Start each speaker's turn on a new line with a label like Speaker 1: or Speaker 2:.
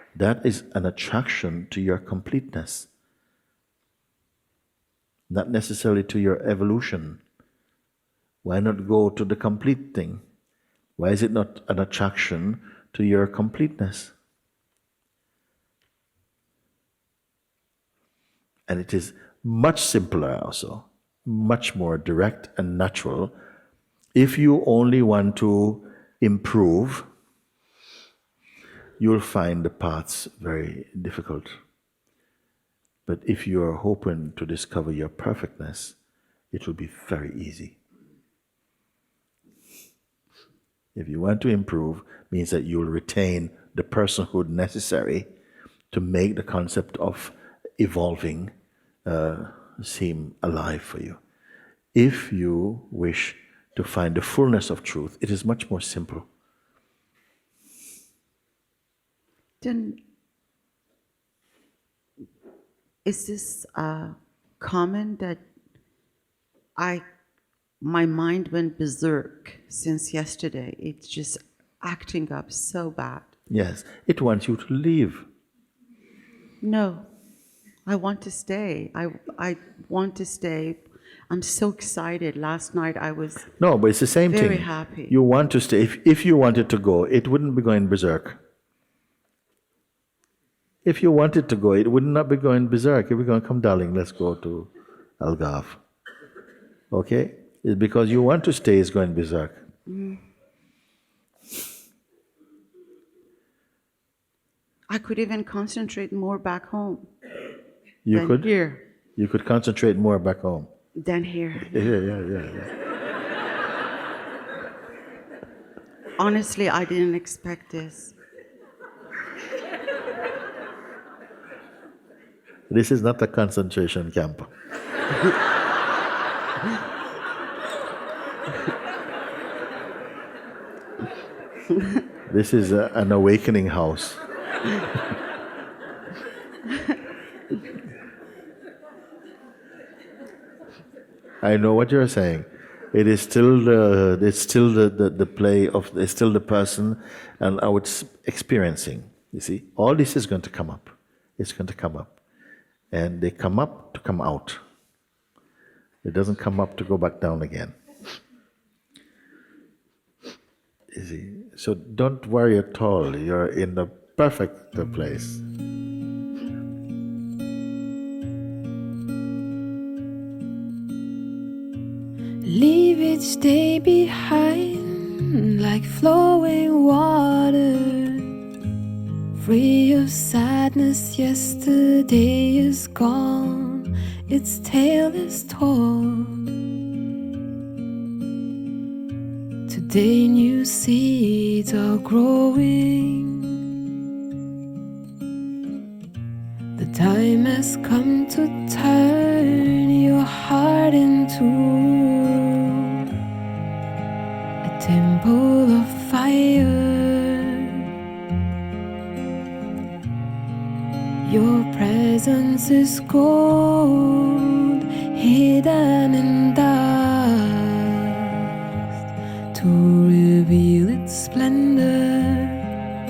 Speaker 1: that is an attraction to your completeness, not necessarily to your evolution. Why not go to the complete thing? Why is it not an attraction to your completeness? And it is much simpler also, much more direct and natural. If you only want to improve, you'll find the paths very difficult. But if you are hoping to discover your perfectness, it will be very easy. If you want to improve, means that you'll retain the personhood necessary to make the concept of evolving uh, seem alive for you. If you wish to find the fullness of truth, it is much more simple.
Speaker 2: Then, is this uh, common that I, my mind went berserk since yesterday? It's just acting up so bad.
Speaker 1: Yes, it wants you to leave.
Speaker 2: No, I want to stay. I, I want to stay. I'm so excited. Last night I was,
Speaker 1: No, but it's the same
Speaker 2: Very
Speaker 1: thing.
Speaker 2: happy.
Speaker 1: You want to stay. If, if you wanted to go, it wouldn't be going berserk. If you wanted to go, it would not be going berserk. It would be going, come, darling, let's go to Algarve. Okay? It's because you want to stay, it's going berserk. Mm.
Speaker 2: I could even concentrate more back home
Speaker 1: You
Speaker 2: than
Speaker 1: could,
Speaker 2: here.
Speaker 1: you could concentrate more back home.
Speaker 2: Than here.
Speaker 1: Yeah, yeah, yeah, yeah.
Speaker 2: Honestly, I didn't expect this.
Speaker 1: This is not a concentration camp. this is a, an awakening house. I know what you're saying. It is still the it's still the, the, the play of it's still the person and our s- experiencing. You see, all this is going to come up. It's going to come up, and they come up to come out. It doesn't come up to go back down again. So don't worry at all. You're in the perfect place.
Speaker 3: Leave each day behind like flowing water. Free of sadness, yesterday is gone, its tale is told. Today, new seeds are growing. The time has come to turn your heart into a temple of fire. Presence is gold hidden